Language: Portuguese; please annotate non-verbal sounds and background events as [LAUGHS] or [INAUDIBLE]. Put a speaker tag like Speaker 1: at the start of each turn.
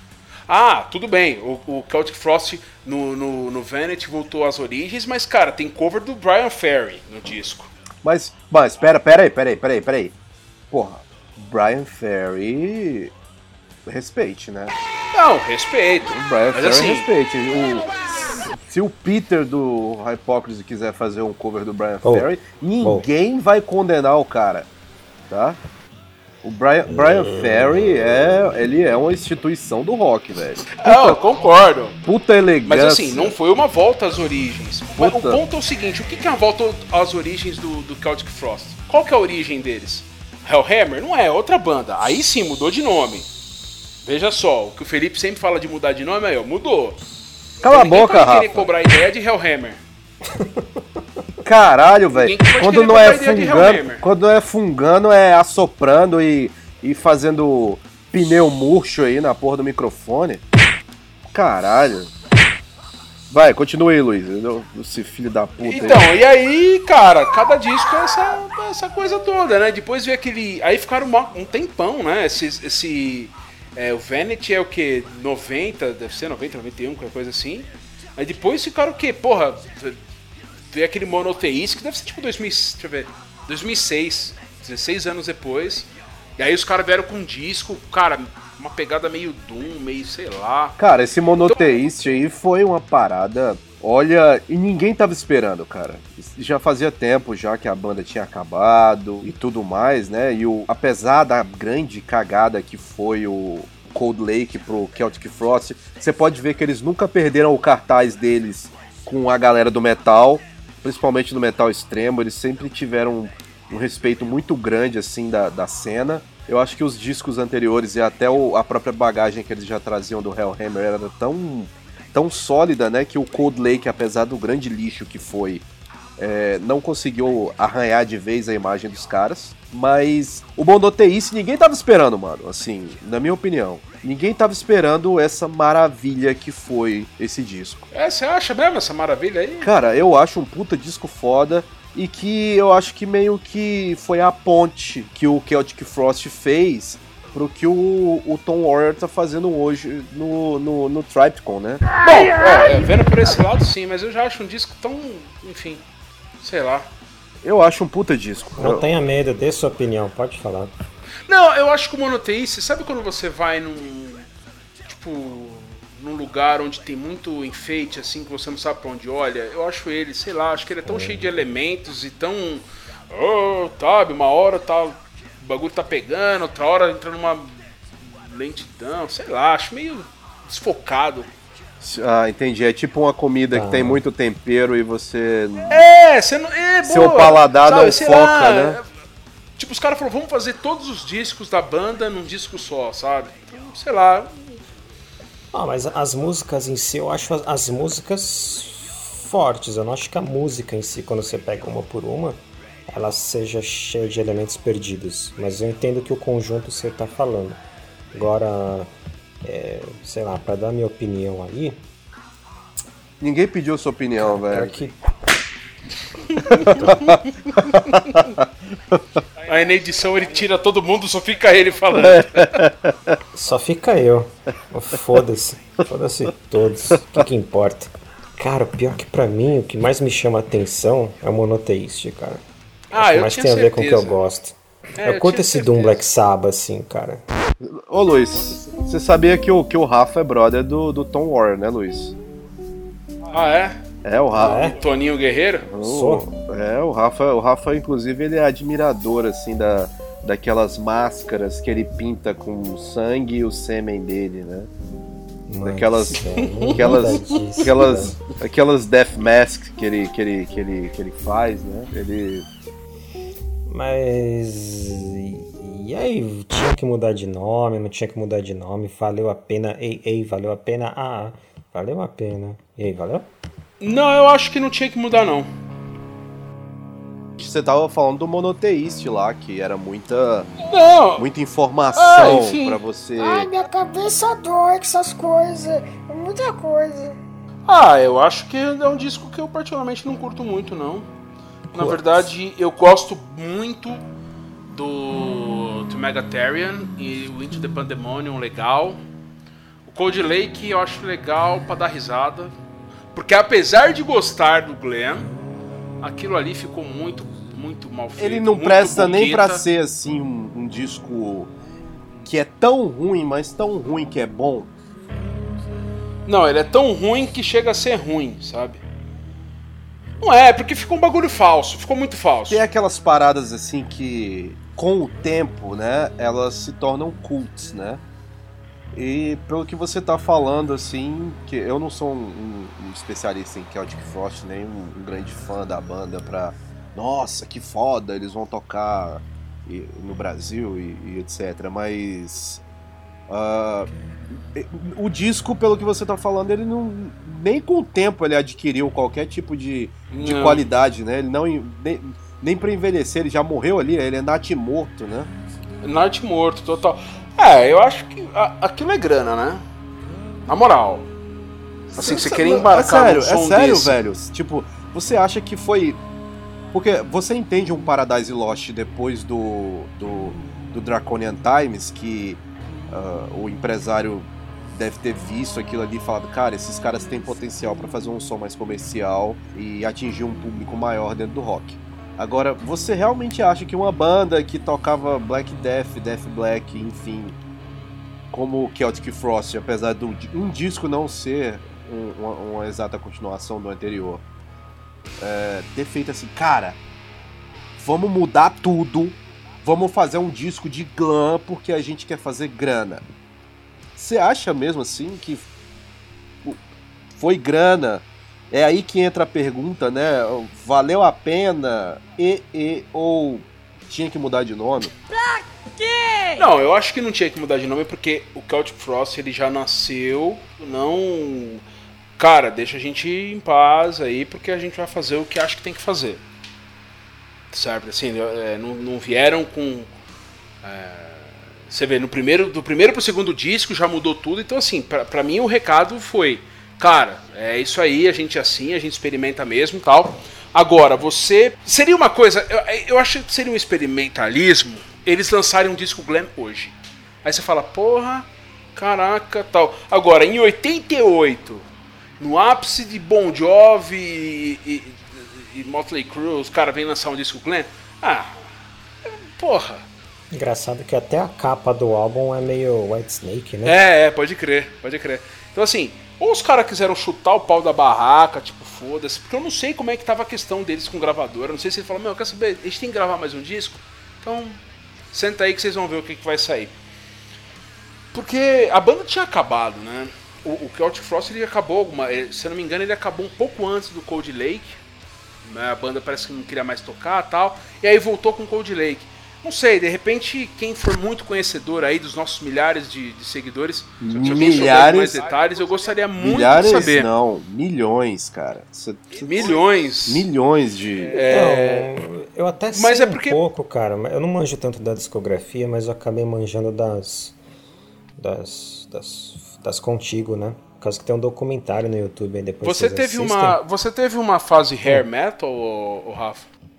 Speaker 1: Ah, tudo bem, o, o Celtic Frost no, no, no Vanity voltou às origens, mas, cara, tem cover do Brian Ferry no disco.
Speaker 2: Mas, mas, pera, pera aí, pera aí, pera aí, pera aí. Porra, Brian Ferry. Respeite, né?
Speaker 1: Não, respeito.
Speaker 2: O Brian
Speaker 1: Mas
Speaker 2: Ferry
Speaker 1: assim,
Speaker 2: respeite. O- se o Peter do Hypocrisy quiser fazer um cover do Brian
Speaker 3: Oh,
Speaker 2: Ferry, ninguém vai condenar o cara, tá? O Brian, Brian Ferry é, ele é uma instituição do rock, velho.
Speaker 1: Não, eu concordo.
Speaker 2: Puta elegância.
Speaker 1: Mas assim, não foi uma volta às origens. Mas o
Speaker 2: Puta.
Speaker 1: ponto é o seguinte, o que é uma volta às origens do, do Celtic Frost? Qual que é a origem deles? Hellhammer? Não é, é outra banda. Aí sim, mudou de nome. Veja só, o que o Felipe sempre fala de mudar de nome, aí, ó, mudou.
Speaker 2: Cala a
Speaker 1: Ninguém
Speaker 2: boca,
Speaker 1: querer
Speaker 2: Rafa.
Speaker 1: cobrar a ideia de Hellhammer.
Speaker 2: Caralho, velho. Quando não é fungando, quando é fungando é assoprando e, e fazendo pneu murcho aí na porra do microfone. Caralho. Vai, continue aí, Luiz. Esse filho da puta aí.
Speaker 1: Então, e aí, cara, cada disco é essa, essa coisa toda, né? Depois veio aquele. Aí ficaram um tempão, né? Esse. esse é, o Vanity é o que? 90, deve ser 90, 91, qualquer coisa assim. Aí depois ficaram o quê? Porra, veio aquele monoteísta que deve ser tipo 2000, deixa eu ver, 2006, 16 anos depois. E aí os caras vieram com um disco, cara, uma pegada meio Doom, meio sei lá.
Speaker 2: Cara, esse monoteíste aí foi uma parada. Olha, e ninguém tava esperando, cara. Já fazia tempo já que a banda tinha acabado e tudo mais, né? E o, apesar da grande cagada que foi o Cold Lake pro Celtic Frost, você pode ver que eles nunca perderam o cartaz deles com a galera do metal, principalmente do metal extremo. Eles sempre tiveram um respeito muito grande assim da, da cena. Eu acho que os discos anteriores e até o- a própria bagagem que eles já traziam do Hellhammer era tão, tão sólida, né, que o Cold Lake, apesar do grande lixo que foi, é, não conseguiu arranhar de vez a imagem dos caras. Mas o Monoteíce ninguém tava esperando, mano. Assim, na minha opinião. Ninguém tava esperando essa maravilha que foi esse disco.
Speaker 1: É, você acha mesmo essa maravilha aí?
Speaker 2: Cara, eu acho um puta disco foda e que eu acho que meio que foi a ponte que o Celtic Frost fez pro que o, o Tom Warrior tá fazendo hoje no, no, no Tripticon, né?
Speaker 1: Bom, ó, é, vendo por esse lado sim, mas eu já acho um disco tão, enfim, sei lá.
Speaker 2: Eu acho um puta disco.
Speaker 3: Não
Speaker 2: Eu-
Speaker 3: tenha medo, dê sua opinião, pode falar.
Speaker 1: Não, eu acho que o monoteísta, sabe quando você vai num, tipo, num lugar onde tem muito enfeite, assim, que você não sabe pra onde olha? Eu acho ele, sei lá, acho que ele é tão cheio de elementos e tão, oh, sabe, uma hora tá, o bagulho tá pegando, outra hora entra numa lentidão, sei lá, acho meio desfocado.
Speaker 2: Ah, entendi. É tipo uma comida que
Speaker 3: Ah.
Speaker 2: tem muito tempero e você.
Speaker 1: É, você não. É,
Speaker 2: Seu
Speaker 1: boa,
Speaker 2: paladar não
Speaker 1: sei
Speaker 2: foca,
Speaker 1: lá,
Speaker 2: né?
Speaker 1: Tipo, os caras falaram, vamos fazer todos os discos da banda num disco só, sabe? Então, sei lá.
Speaker 3: Ah, mas as músicas em si, eu acho as, as músicas fortes. Eu não acho que a música em si, quando você pega uma por uma, ela seja cheia de elementos perdidos. Mas eu entendo que o conjunto você tá falando. Agora, é, sei lá, pra dar minha opinião aí,
Speaker 2: Ninguém pediu sua opinião,
Speaker 3: pior
Speaker 2: velho.
Speaker 3: que
Speaker 1: Aí na edição ele tira todo mundo, só fica ele falando. [LAUGHS]
Speaker 3: Só fica eu. Foda-se. Foda-se todos. O que, que importa? Cara, o pior que pra mim, o que mais me chama a atenção é o monoteíste, cara.
Speaker 1: Ah,
Speaker 3: Acho que
Speaker 1: eu
Speaker 3: mais
Speaker 1: tinha
Speaker 3: tem a ver com o que eu
Speaker 1: certeza.
Speaker 3: gosto.
Speaker 1: É,
Speaker 3: eu
Speaker 1: eu
Speaker 3: curto esse Doom
Speaker 1: certeza.
Speaker 3: Black Sabbath, assim, cara.
Speaker 2: Ô Luiz, você sabia que o, que o Rafa é brother do, do Tom Warrior, né, Luiz?
Speaker 1: Ah, é?
Speaker 2: É, o Rafa.
Speaker 3: Ah, é?
Speaker 1: Toninho Guerreiro?
Speaker 2: O-
Speaker 3: Sou.
Speaker 2: É, o Rafa, o Rafa, inclusive, ele é admirador, assim, da, daquelas máscaras que ele pinta com o sangue e o sêmen dele, né?
Speaker 3: Mano
Speaker 2: Daquelas- [LAUGHS] Aquelas, aquelas, aquelas death masks que ele, que ele, que ele, que ele faz, né? Ele...
Speaker 3: Mas. E aí, tinha que mudar de nome, não tinha que mudar de nome, valeu a pena. Ei, ei, valeu a pena. Ah, ah, valeu a pena. E aí, valeu?
Speaker 1: Não, eu acho que não tinha que mudar, não.
Speaker 2: que você tava falando do monoteíste lá, que era muita,
Speaker 1: Não,
Speaker 2: muita
Speaker 1: Ah,
Speaker 2: informação
Speaker 1: enfim.
Speaker 2: pra você.
Speaker 4: Ai, minha cabeça dói com essas coisas. É Muita coisa.
Speaker 1: Ah, eu acho que é um disco que eu particularmente não curto muito, não. Na verdade, eu gosto muito do, do Megatherian e o Into the Pandemonium, legal. O Cold Lake eu acho legal pra dar risada. Porque apesar de gostar do Glenn, aquilo ali ficou muito, muito mal feito.
Speaker 2: Ele não presta nem
Speaker 1: bugueta.
Speaker 2: pra ser assim um, um disco que é tão ruim, mas tão ruim que é bom.
Speaker 1: Não, ele é tão ruim que chega a ser ruim, sabe? Não é, porque ficou um bagulho falso, ficou muito falso.
Speaker 2: Tem aquelas paradas assim que, com o tempo, né, elas se tornam cults, né? E pelo que você tá falando, assim, que eu não sou um, um- um especialista em Celtic Frost, nem um, um grande fã da banda pra. Nossa, que foda, eles vão tocar no Brasil e, e etc. Mas. e- o disco, pelo que você tá falando, ele não. Nem com o tempo ele adquiriu qualquer tipo de, de
Speaker 1: Não.
Speaker 2: qualidade, né? Ele não. Nem, nem pra envelhecer, ele já morreu ali, ele é natimorto, né?
Speaker 1: Norte morto, total. É, eu acho que a- aquilo é grana, né? Na moral. Assim, você querer
Speaker 2: Não,
Speaker 1: embarcar
Speaker 2: É sério,
Speaker 1: num som
Speaker 2: é sério,
Speaker 1: desse.
Speaker 2: velho. Tipo, você acha que foi. Porque você entende um Paradise Lost depois do, do, do Draconian Times, que ah, o empresário deve ter visto aquilo ali e falado, cara, esses caras têm potencial pra fazer um som mais comercial e atingir um público maior dentro do rock. Agora, você realmente acha que uma banda que tocava Black Death, Death Black, enfim, como Celtic Frost, apesar de um disco não ser um- uma, uma exata continuação do anterior, é, ter feito assim, cara, vamos mudar tudo, vamos fazer um disco de glam porque a gente quer fazer grana. Você acha mesmo assim que foi grana? É aí que entra a pergunta, né? Valeu a pena e, e ou tinha que mudar de nome?
Speaker 1: Não, eu acho que não tinha que mudar de nome porque o Celtic Frost ele já nasceu, não. Cara, deixa a gente em paz aí porque a gente vai fazer o que acha que tem que fazer. Certo? Assim, é, não, não vieram com. é, você vê, no primeiro, do primeiro pro segundo disco já mudou tudo, então assim, pra, mim o recado foi, cara, é isso aí, a gente é assim, a gente experimenta mesmo tal. Agora, você. Seria uma coisa. Eu, eu acho que seria um experimentalismo eles lançarem um disco glam hoje. Aí você fala, porra, caraca, tal. Agora, em 88, no ápice de Bon Jovi e, e, e Motley Crue, os caras vêm lançar um disco glam. Ah, porra.
Speaker 3: Engraçado que até a capa do álbum é meio White Snake, né?
Speaker 1: É, é, pode crer, pode crer. Então assim, ou os caras quiseram chutar o pau da barraca, tipo, foda-se, porque eu não sei como é que tava a questão deles com gravadora, eu não sei se ele falou, meu, quer saber, a gente tem que gravar mais um disco? Então, senta aí que vocês vão ver o que, que vai sair. Porque a banda tinha acabado, né? O, o Celtic Frost ele acabou, alguma, eh, se eu não me engano, ele acabou um pouco antes do Cold Lake. Né? A banda parece que não queria mais tocar tal. E aí voltou com Cold Lake. Não sei, de repente, quem for muito conhecedor aí dos nossos milhares de, de seguidores, se
Speaker 2: Milhares-
Speaker 1: mais detalhes, eu gostaria muito
Speaker 2: Milhares
Speaker 1: de saber.
Speaker 2: não, milhões, cara. Cê-
Speaker 1: Milhões.
Speaker 2: milhões de.
Speaker 1: É,
Speaker 3: Então, eu até
Speaker 1: Mas
Speaker 3: sei
Speaker 1: é porque-
Speaker 3: um pouco, cara. mas Eu não manjo tanto da discografia, mas eu acabei manjando das. das. das, das contigo, né? Por causa que tem um documentário no YouTube aí depois
Speaker 1: Você teve
Speaker 3: assistem.
Speaker 1: uma, você teve uma fase hair metal, ô Rafa?